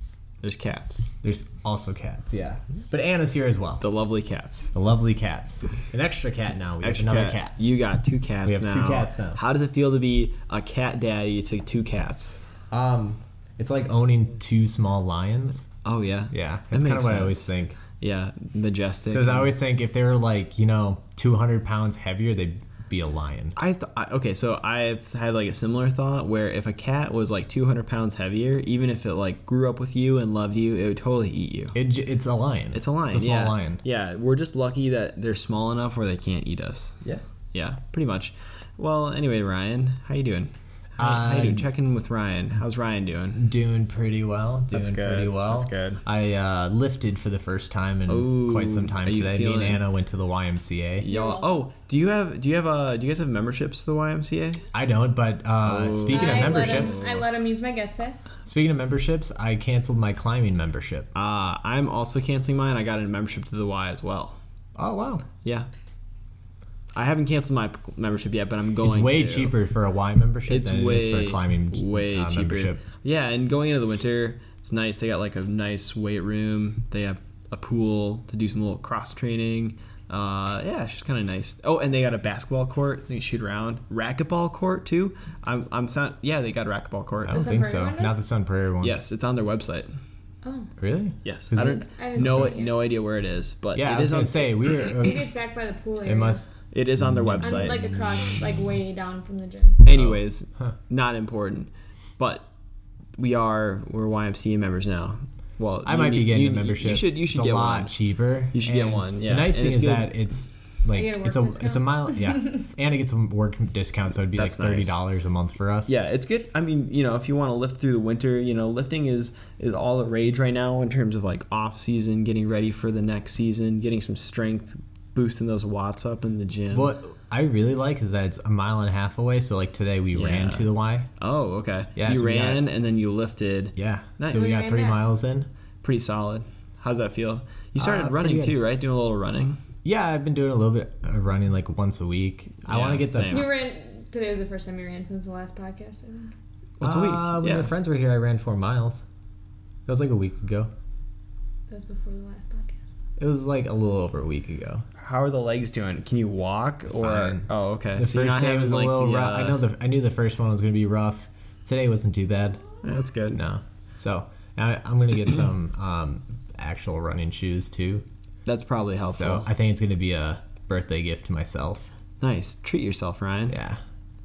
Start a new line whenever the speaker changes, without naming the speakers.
There's cats.
There's also cats, yeah. But Anna's here as well.
The lovely cats.
The lovely cats. An extra cat now. We
Extra
have another cat.
You got two cats
We have
now.
two cats now.
How does it feel to be a cat daddy to two cats?
Um, It's like owning two small lions.
Oh yeah.
Yeah.
That
That's kind of
makes
what I always
sense.
think.
Yeah, majestic.
Because I always think if they were like, you know, 200 pounds heavier, they'd be a lion.
I thought okay, so I've had like a similar thought where if a cat was like 200 pounds heavier, even if it like grew up with you and loved you, it would totally eat you.
It, j- it's a lion.
It's a lion.
It's a small
yeah.
lion.
Yeah, we're just lucky that they're small enough where they can't eat us.
Yeah.
Yeah, pretty much. Well, anyway, Ryan, how you doing? How, how
Uh,
you doing? Check in with Ryan. How's Ryan doing?
Doing pretty well. Doing
That's good.
pretty well.
That's good.
I uh, lifted for the first time in
Ooh,
quite some time
are you
today. Me
feeling-
and Anna went to the YMCA.
Y'all. Oh, do you have do you have uh do you guys have memberships to the YMCA?
I don't, but
Oh.
uh, speaking of
I let 'em-
memberships,
I let him use my guest pass.
speaking of memberships, I canceled my climbing membership.
Uh, I'm also canceling mine. I got a membership to the Y as well.
Oh wow!
Yeah. I haven't canceled my p- membership yet, but I'm going.
It's way
to.
cheaper for a Y membership
It's
than
way
it is for a climbing
way
uh,
cheaper.
membership.
Yeah, and going into the winter, it's nice. They got like a nice weight room. They have a pool to do some little cross training. Uh, yeah, it's just kind of nice. Oh, and they got a basketball court so you can shoot around. Racquetball court too. I'm I'm sound. Yeah, they got a racquetball court.
I don't
Sun
think
Prairie
so.
one does?
Not the Sun Prairie one.
Yes, it's on their website.
Really?
Yes,
Is
I
it-
don't
I haven't
no
seen it yet.
no idea where it is, but
Yeah, I
it
was
is
gonna
on
say Mm-hmm. we were. uh,
It is back by the pool area.
It must.
it is on their
I'm
website.
like across, like way down from the gym.
Oh.
Anyways, not important. But we are we're YMCA members now. Well,
I
you
might
need-
be getting
you,
a membership.
You should you
It's
should
a
get
lot
one.
cheaper.
You should get
And
one,
The
yeah.
nice
And
thing
it's
is
good.
that it's like
get a
it's a
work
it's a
discount?
mile yeah, and it gets a work discount, so it'd be
That's
like thirty
nice.
dollars a month for us.
Yeah, it's good. I mean, you know, if you want to lift through the winter, you know, lifting is is all the rage right now in terms of like off season, getting ready for the next season, getting some strength, boosting those watts up in the gym.
What I really like is that it's a mile and a half away. So like today we ran
Yeah.
to the Y.
Oh, okay.
Yeah,
you
so we got-
ran and then you lifted.
Yeah.
Nice.
So we
We
got
ran
three
back.
miles in.
Pretty solid. How's that feel? You started
Uh, pretty
running
good.
too, right? Doing a little running.
Yeah, I've been doing a little bit of running like once a week. I
Yeah,
want to get the.
same.
You ran today was the first time you ran since the last podcast. I think.
Once a week.
Uh, when
yeah.
my friends were here, I ran four miles. That was like a week ago.
That was before the last podcast.
It was like a little over a week ago.
How are the legs doing? Can you walk or?
Fine.
Oh, okay.
The
So you're
first
not
day
having,
was a
like,
little
yeah.
rough. I know the I knew the first one was gonna be rough. Today wasn't too bad.
Yeah, that's good.
No. So I, I'm gonna get some um, actual running shoes too.
That's probably helpful.
So I think it's gonna be a birthday gift to myself.
Nice. Treat yourself, Ryan.
Yeah,